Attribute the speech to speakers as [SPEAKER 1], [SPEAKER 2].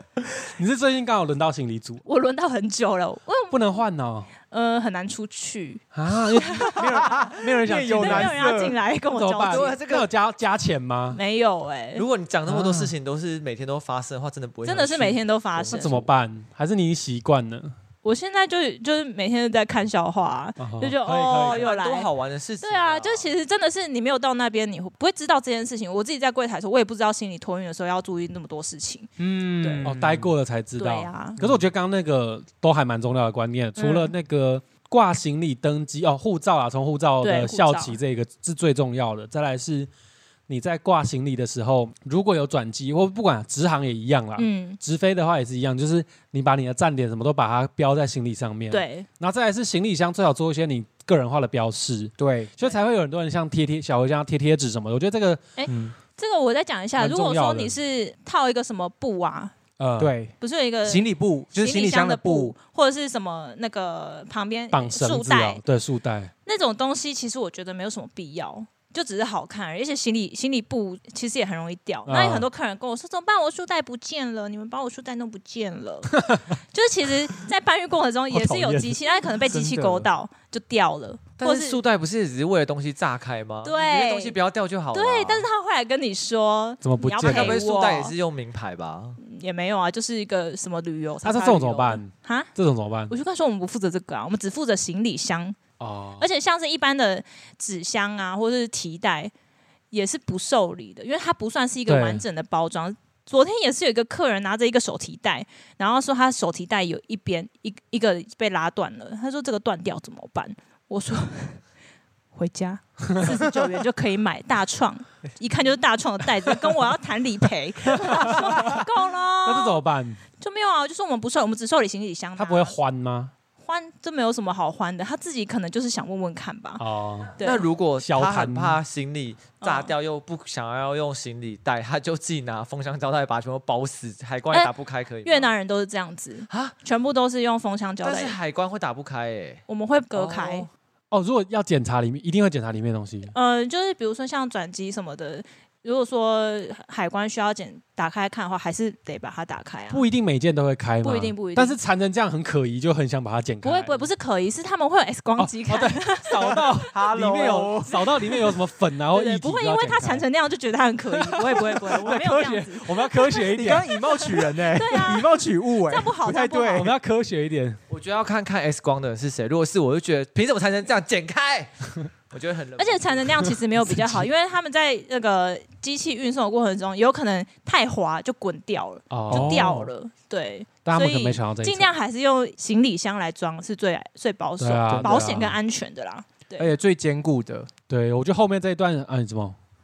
[SPEAKER 1] 你是最近刚好轮到行李组，
[SPEAKER 2] 我轮到很久了，我
[SPEAKER 1] 不能换哦
[SPEAKER 2] 呃很难出去，
[SPEAKER 1] 啊，因为没有人没有人想进
[SPEAKER 3] 面有
[SPEAKER 2] 没有
[SPEAKER 1] 来
[SPEAKER 3] 难
[SPEAKER 2] 人要进来跟
[SPEAKER 1] 那
[SPEAKER 2] 我
[SPEAKER 1] 怎么
[SPEAKER 2] 交
[SPEAKER 1] 办
[SPEAKER 2] 流，
[SPEAKER 4] 对啊这？个
[SPEAKER 1] 那有加加钱吗？
[SPEAKER 2] 没有哎、
[SPEAKER 4] 如果你讲那么多事情都是每天都发生的话，真的不会
[SPEAKER 2] 真的是
[SPEAKER 4] 想去
[SPEAKER 2] 每天都发
[SPEAKER 1] 那
[SPEAKER 2] 生。
[SPEAKER 1] 怎么办？还是你已经习惯了？
[SPEAKER 2] 我现在就就是每天都在看笑话啊、
[SPEAKER 1] 哦
[SPEAKER 2] 就觉得
[SPEAKER 1] 可以
[SPEAKER 2] 哦
[SPEAKER 1] 可以
[SPEAKER 2] 又来
[SPEAKER 4] 多好玩的事情。
[SPEAKER 2] 对啊，就其实真的是你没有到那边，你会不会知道这件事情。我自己在柜台的时候，我也不知道行李托运的时候要注意那么多事情。
[SPEAKER 3] 嗯
[SPEAKER 2] 对
[SPEAKER 1] 哦，待过了才知
[SPEAKER 2] 对
[SPEAKER 1] 道。
[SPEAKER 2] 啊，
[SPEAKER 1] 可是我觉得刚刚那个都还蛮重要的观
[SPEAKER 2] 嗯
[SPEAKER 1] 念，除了那个挂行李登机哦，护照啊，从护照
[SPEAKER 2] 对
[SPEAKER 1] 的
[SPEAKER 2] 护
[SPEAKER 1] 校
[SPEAKER 2] 照
[SPEAKER 1] 旗这个是最重要的。再来是你在挂行李的时候，如果有转机或不管直航也一样啦，
[SPEAKER 2] 嗯，
[SPEAKER 1] 直飞的话也是一样，就是你把你的站点什么都把它标在行李上面。，
[SPEAKER 2] 对，
[SPEAKER 1] 然后再来是行李箱最好做一些你个人化的标示。
[SPEAKER 3] 对，
[SPEAKER 1] 所以才会有很多人像贴贴小茴香贴贴纸什么的，我觉得这个
[SPEAKER 3] 嗯
[SPEAKER 2] 这个我再讲一下。
[SPEAKER 1] 蛮
[SPEAKER 2] 如
[SPEAKER 1] 重要
[SPEAKER 2] 果
[SPEAKER 1] 的
[SPEAKER 2] 说你是套一个什么布啊，
[SPEAKER 1] 呃
[SPEAKER 3] 对，
[SPEAKER 2] 不是有一个
[SPEAKER 3] 行李布就是行
[SPEAKER 2] 李
[SPEAKER 3] 李箱
[SPEAKER 2] 的
[SPEAKER 3] 的布，，
[SPEAKER 2] 或者是什么那个旁边
[SPEAKER 1] 绑绳
[SPEAKER 2] 束
[SPEAKER 1] 子啊
[SPEAKER 2] 带，
[SPEAKER 1] 对束带，
[SPEAKER 2] 那种东西，其实我觉得没有什么必要。就只是好看而已，而且行李行李布其实也很容易掉。
[SPEAKER 1] 啊
[SPEAKER 2] 那有很多客人跟我说怎么办？我书袋不见了，你们把我书袋弄不见了。就是其实，在搬运过程中也是有机器，但是可能被机器
[SPEAKER 3] 真的
[SPEAKER 2] 勾到就掉了，或
[SPEAKER 4] 但
[SPEAKER 2] 是
[SPEAKER 4] 是束带不是也只是为了东西炸开吗？
[SPEAKER 2] 对
[SPEAKER 4] 你觉得东西不要掉就好了啊。
[SPEAKER 2] 对。但是他后来跟你说
[SPEAKER 1] 怎么不
[SPEAKER 2] 你要
[SPEAKER 1] 见
[SPEAKER 2] 赔
[SPEAKER 4] 该不会
[SPEAKER 1] 了？
[SPEAKER 4] 束带也是用名牌吧？
[SPEAKER 2] 也没有啊，就是一个什么旅游。
[SPEAKER 1] 那、
[SPEAKER 2] 叉
[SPEAKER 1] 这啊
[SPEAKER 2] 叉
[SPEAKER 1] 种怎么
[SPEAKER 2] 旅游
[SPEAKER 1] 办？
[SPEAKER 2] 哈？
[SPEAKER 1] 这种怎么办？
[SPEAKER 2] 我就跟他说我们不负责这个啊，我们只负责行李箱，
[SPEAKER 1] 哦，
[SPEAKER 2] 而且像是一般的纸箱啊，或者是提袋，也是不受理的，因为它不算是一个
[SPEAKER 1] 对
[SPEAKER 2] 完整的包装。昨天也是有一个客人拿着一个手提袋，然后说他手提袋有一边一一个被拉断了，他说这个断掉怎么办？我说 回家四十九元就可以买大创，一看就是大创的袋子，跟我要谈 理赔，我说够了。
[SPEAKER 1] 那这怎么办？
[SPEAKER 2] 就没有啊，就说我们不受，我们只受理行李箱的啊、
[SPEAKER 1] 他不会欢吗？
[SPEAKER 2] 欢，这没有什么好欢的，他自己可能就是想问问看吧。
[SPEAKER 1] 哦，
[SPEAKER 2] 对，
[SPEAKER 4] 那如果
[SPEAKER 1] 小
[SPEAKER 4] 他很
[SPEAKER 1] 谈
[SPEAKER 4] 怕行李炸掉，又不想要用行李袋，他就自己拿封箱胶带把它全部包死，海关也
[SPEAKER 2] 哎
[SPEAKER 4] 打不开，可以吗？
[SPEAKER 2] 越南人都是这样子
[SPEAKER 4] 啊，
[SPEAKER 2] 全部都是用封箱胶
[SPEAKER 4] 但是
[SPEAKER 2] 带，
[SPEAKER 4] 海关会打不开诶。
[SPEAKER 2] 我们会隔开。
[SPEAKER 4] 哦
[SPEAKER 1] 哦，如果要检查里面，一定会检查里面的东西。
[SPEAKER 2] 呃，就是比如说像转机什么的，如果说海关需要检打开看的话，还是得把它打开啊。
[SPEAKER 1] 不一定每件都会开吗？
[SPEAKER 2] 不一定不一定
[SPEAKER 1] 但是缠成这样很可疑，就很想把它剪开。
[SPEAKER 2] 不会不会，不
[SPEAKER 1] 是
[SPEAKER 2] 是可疑，是他们会有 X 光机看，
[SPEAKER 1] 扫到
[SPEAKER 3] Hello
[SPEAKER 1] 里面 有扫到里面有什么粉啊，或液
[SPEAKER 2] 对对，
[SPEAKER 1] 体
[SPEAKER 2] 不会
[SPEAKER 1] 就
[SPEAKER 2] 因
[SPEAKER 1] 要
[SPEAKER 2] 为
[SPEAKER 1] 剪
[SPEAKER 2] 它
[SPEAKER 1] 开
[SPEAKER 2] 缠成那样就觉得它很可疑，不会不会不会，我没有这样子，
[SPEAKER 1] 我们要科学一
[SPEAKER 3] 你
[SPEAKER 1] 点
[SPEAKER 3] 刚，刚以貌取人 呢、
[SPEAKER 2] 对啊
[SPEAKER 3] 以貌取物
[SPEAKER 2] 这
[SPEAKER 3] 哎、
[SPEAKER 2] 样不好
[SPEAKER 3] 不太
[SPEAKER 2] 这样不好
[SPEAKER 1] 我
[SPEAKER 3] 对
[SPEAKER 1] 们。要科 学一点。
[SPEAKER 4] 我觉得要看看 X 光的人是谁，如果是我就觉得凭什么才能这样剪开？ 我觉得很冷漠，
[SPEAKER 2] 而且缠成那样其实没有比较好，因为他们在那个机器运送的过程中，有可能太滑就滚掉了，
[SPEAKER 1] 哦
[SPEAKER 2] 就掉了。对，
[SPEAKER 1] 但他们
[SPEAKER 2] 所以
[SPEAKER 1] 可能没想到这一层
[SPEAKER 2] 尽量还是用行李箱来装是最最保守、
[SPEAKER 1] 对啊
[SPEAKER 3] 对啊
[SPEAKER 2] 保险跟安全的啦。
[SPEAKER 3] 而且最坚固的，
[SPEAKER 1] 对，我觉得后面这一段，啊，你怎么？